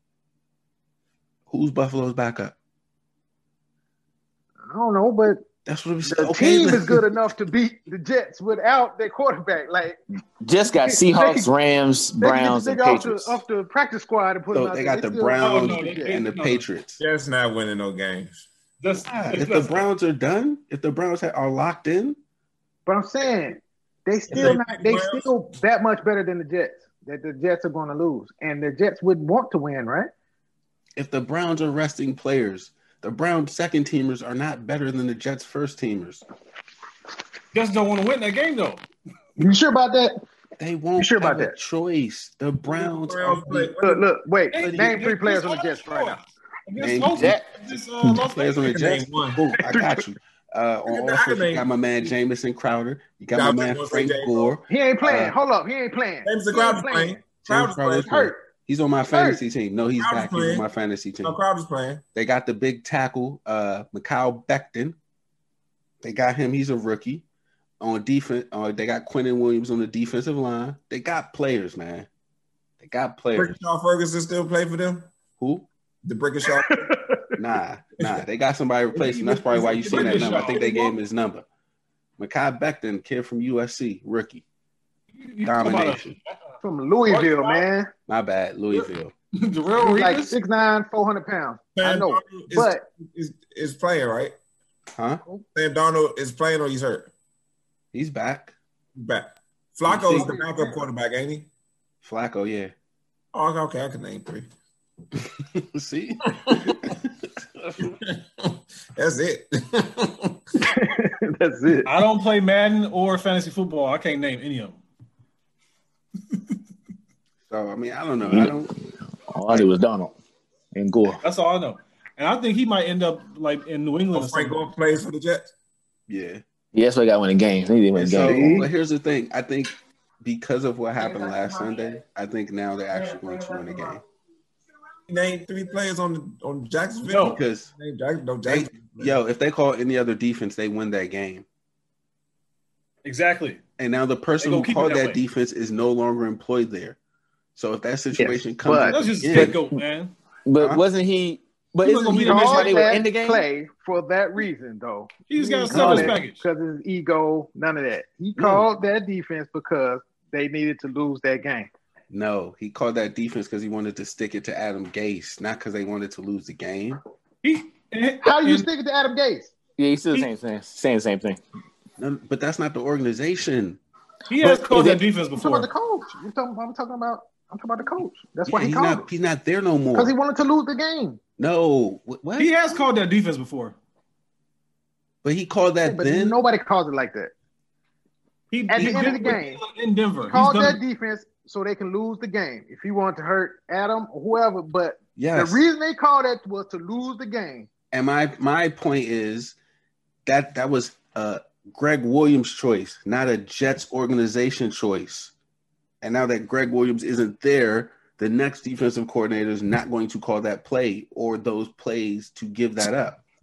who's Buffalo's backup? I don't know, but That's what we said. the team is good enough to beat the Jets without their quarterback. Like Just got Seahawks, Rams, they can Browns, get and this nigga off Patriots. the, off the practice squad and put him So out they there. got the still- Browns Oh, no, they and the No. Patriots. That's not winning no games. That's, Ah, that's if the Browns are done, if the Browns ha- are locked in, But I'm saying they still they not pick they Browns- still that much better than the Jets. That the Jets are going to lose, and the Jets would want to win, right? if the Browns are resting players, the Browns second teamers are not better than the Jets first teamers. Jets don't want to win that game though. You sure about that? They won't You sure have about a that? choice. The Browns, are Browns play- Look, look, wait. They- Name they- three they- players on the Jets right now. Against Name Oakland. Jack- Against, uh, Las players on the Vegas. Jets. one. Boom, I got you. Uh, Look at on the offense, you accolades. got my man Jamison Crowder. You Yeah, I got was my man gonna say Frank James Gore. He ain't playing. Uh, Hold up, he ain't playing. James He ain't Crowder's playing. Crowder's James Crowder's playing. playing. Hurt. He's on my fantasy team. No, he's Crowder's back. He's on playing. my fantasy No, team. Crowder's playing. They got the big tackle, uh, Mikhail Becton. They got him. He's a rookie. On defense, uh, they got Quentin Williams on the defensive line. They got players, man. They got players. Brickenshaw Ferguson still play for them? Who? The Brickenshaw? Nah, nah. They got somebody replacing. That's probably why you seen that number. I think they gave him his number. Makai Becton, kid from USC, rookie. You talking about a- Domination. From Louisville, man. My bad, Louisville. Darrell He's like Reeves. 6'9", 400 pounds. I know, Is, but is, is playing right? Huh? Sam Donald is playing or he's hurt. He's back. Back. Flacco is See? the backup quarterback, ain't he? Flacco, yeah. Oh, okay, okay, I can name three. See? That's it. that's it. I don't play Madden or fantasy football. I can't name any of them. so I mean, I don't know. Mm-hmm. I don't All I do is Donald and Gore. That's all I know. And I think he might end up like in New England. Oh, Or Frank something. Gore plays for the Jets. yeah. Yeah, that's why I got winning games. They didn't win And games. so game. but here's the thing. I think because of what happened last Sunday, I think now they're actually going to win the game. Name three players on the on Jacksonville. No. Because Name Jack, no they, Jacksonville. yo, if they call any other defense, they win that game. Exactly. And now the person They who gonna keep it called that that, way. defense is no longer employed there. So if that situation comes, but- up That's just a again- scapegoat, man. But Uh-huh. Huh? wasn't he? But He isn't wasn't he the gonna be the reason best why All they were in the that game? play for that reason, though. He just got a called severance it package. because of his ego, none of that. He called that defense because they needed to lose that game. no, he called that defense because he wanted to stick it to Adam Gase, not because they wanted to lose the game. He, and, How do you and stick it to Adam Gates? Yeah, he's still the same thing. Saying the same thing. No, but that's not the organization. He has But called is that it- defense I'm talking before. about the coach. You're talking, I'm talking about. I'm talking about the coach. That's why Yeah, he he's called not. He's not there no more. because he wanted to lose the game. no, Wh- what? He has called that defense before. but he called that But then. nobody calls it like that. He, At he the end of did the it game, in Denver. He's Called done that it. defense so they can lose the game. If he wanted to hurt Adam or whoever, but yes. the reason they called that was to lose the game. and my my point is that that was uh Greg Williams' choice, not a Jets organization choice. And now that Greg Williams isn't there, the next defensive coordinator is not going to call that play or those plays to give that up.